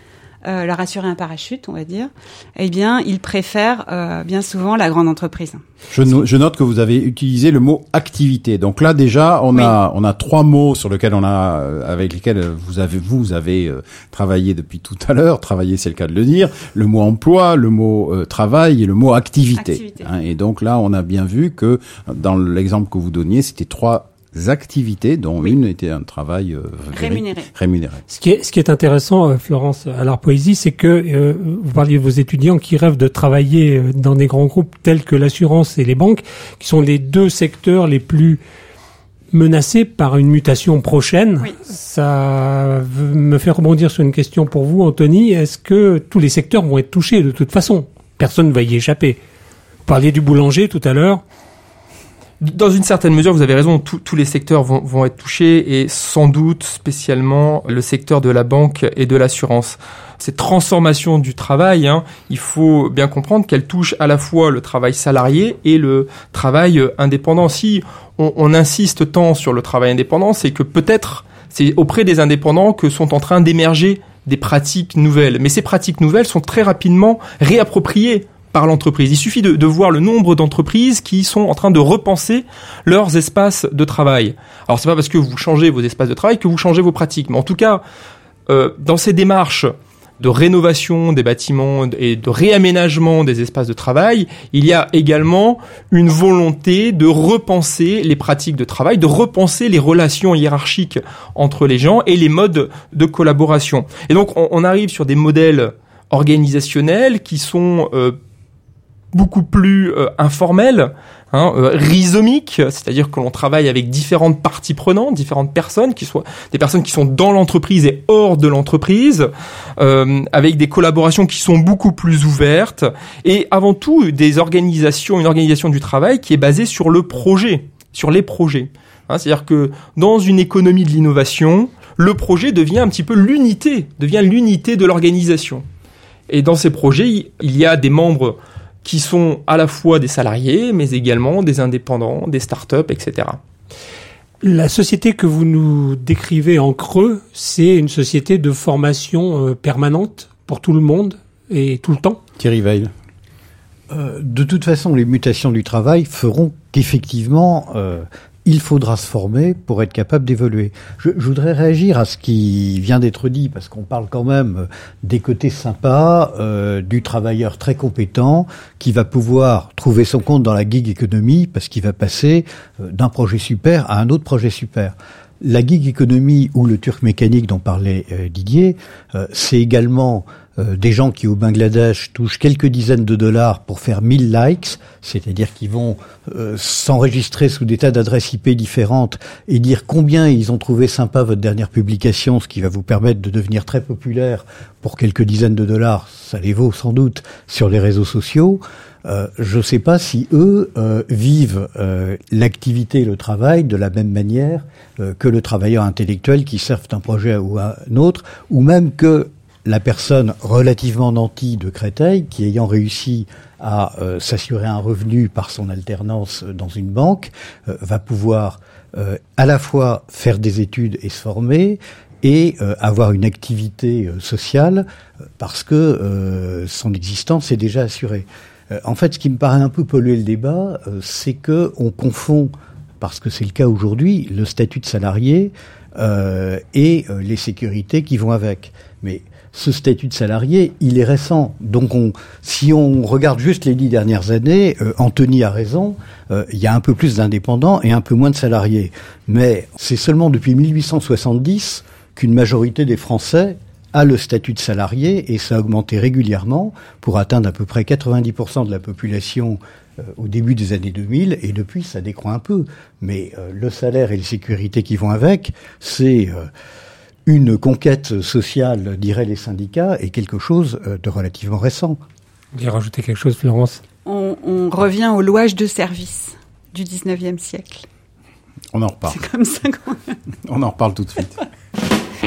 euh, leur assurer un parachute, on va dire, eh bien, ils préfèrent euh, bien souvent la grande entreprise. Je, je, note que vous avez utilisé le mot activité. Donc là, déjà, on a on a trois mots sur lesquels on a euh, avec lesquels vous avez vous avez euh, travaillé depuis tout à l'heure. Travailler, c'est le cas de le dire. Le mot emploi, le mot travail et le mot activité. activité. Hein, et donc là, on a bien vu que dans l'exemple que vous donniez, c'était trois activités, dont une était un travail euh, rémunéré. rémunéré. Ce qui est, ce qui est intéressant, euh, Florence, à l'art poésie, c'est que euh, vous parliez de vos étudiants qui rêvent de travailler dans des grands groupes tels que l'assurance et les banques, qui sont les deux secteurs les plus menacés par une mutation prochaine. Ça me fait rebondir sur une question pour vous, Anthony. Est-ce que tous les secteurs vont être touchés? De toute façon Personne ne va y échapper. Vous parliez du boulanger tout à l'heure. Dans une certaine mesure, vous avez raison, tous les secteurs vont, être touchés et sans doute spécialement le secteur de la banque et de l'assurance. Cette transformation du travail, hein, il faut bien comprendre qu'elle touche à la fois le travail salarié et le travail euh, indépendant. Si on, on insiste tant sur le travail indépendant, c'est que peut-être c'est auprès des indépendants que sont en train d'émerger des pratiques nouvelles. Mais ces pratiques nouvelles sont très rapidement réappropriées par l'entreprise. Il suffit de, voir le nombre d'entreprises qui sont en train de repenser leurs espaces de travail. Alors c'est pas parce que vous changez vos espaces de travail que vous changez vos pratiques, mais en tout cas, euh, dans ces démarches de rénovation des bâtiments et de réaménagement des espaces de travail, il y a également une volonté de repenser les pratiques de travail, de repenser les relations hiérarchiques entre les gens et les modes de collaboration. Et donc on, on arrive sur des modèles organisationnels qui sont euh, beaucoup plus euh, informel, hein, euh, rhizomique, c'est-à-dire que l'on travaille avec différentes parties prenantes, différentes personnes, qui soient des personnes qui sont dans l'entreprise et hors de l'entreprise, euh, avec des collaborations qui sont beaucoup plus ouvertes, et avant tout des organisations, une organisation du travail qui est basée sur le projet, sur les projets. Hein, c'est-à-dire que dans une économie de l'innovation, le projet devient un petit peu l'unité, devient l'unité de l'organisation. Et dans ces projets, il y a des membres qui sont à la fois des salariés, mais également des indépendants, des startups, etc. La société que vous nous décrivez en creux, c'est une société de formation euh, permanente pour tout le monde et tout le temps? Thierry Veil. Euh, de toute façon, les mutations du travail feront qu'effectivement, euh, il faudra se former pour être capable d'évoluer. Je, voudrais réagir à ce qui vient d'être dit, parce qu'on parle quand même des côtés sympas euh, du travailleur très compétent qui va pouvoir trouver son compte dans la gig économie parce qu'il va passer euh, d'un projet super à un autre projet super. La gig économie ou le turc mécanique dont parlait euh, Didier, c'est également euh, des gens qui au Bangladesh touchent quelques dizaines de dollars pour faire 1000 likes, c'est-à-dire qu'ils vont euh, s'enregistrer sous des tas d'adresses IP différentes et dire combien ils ont trouvé sympa votre dernière publication, ce qui va vous permettre de devenir très populaire pour quelques dizaines de dollars, ça les vaut sans doute sur les réseaux sociaux. Euh, je ne sais pas si eux vivent l'activité et le travail de la même manière que le travailleur intellectuel qui servent un projet ou un autre, ou même que la personne relativement nantie de Créteil, qui ayant réussi à euh, s'assurer un revenu par son alternance dans une banque, euh, va pouvoir euh, à la fois faire des études et se former et avoir une activité sociale parce que son existence est déjà assurée. en fait, ce qui me paraît un peu polluer le débat, c'est que on confond, parce que c'est le cas aujourd'hui, le statut de salarié et les sécurités qui vont avec. Mais ce statut de salarié, il est récent. Donc, on, si on regarde juste les dix dernières années, euh, Anthony a raison, euh, il y a un peu plus d'indépendants et un peu moins de salariés. Mais c'est seulement depuis 1870 qu'une majorité des Français a le statut de salarié et ça a augmenté régulièrement pour atteindre à peu près 90% de la population euh, au début des années 2000 et depuis ça décroît un peu. Mais le salaire et les sécurités qui vont avec, c'est une conquête sociale, diraient les syndicats, est quelque chose euh, de relativement récent. Vous voulez rajouter quelque chose, Florence? On, on, revient au louage de service du 19e siècle. On en reparle. C'est comme ça qu'on... on en reparle tout de suite.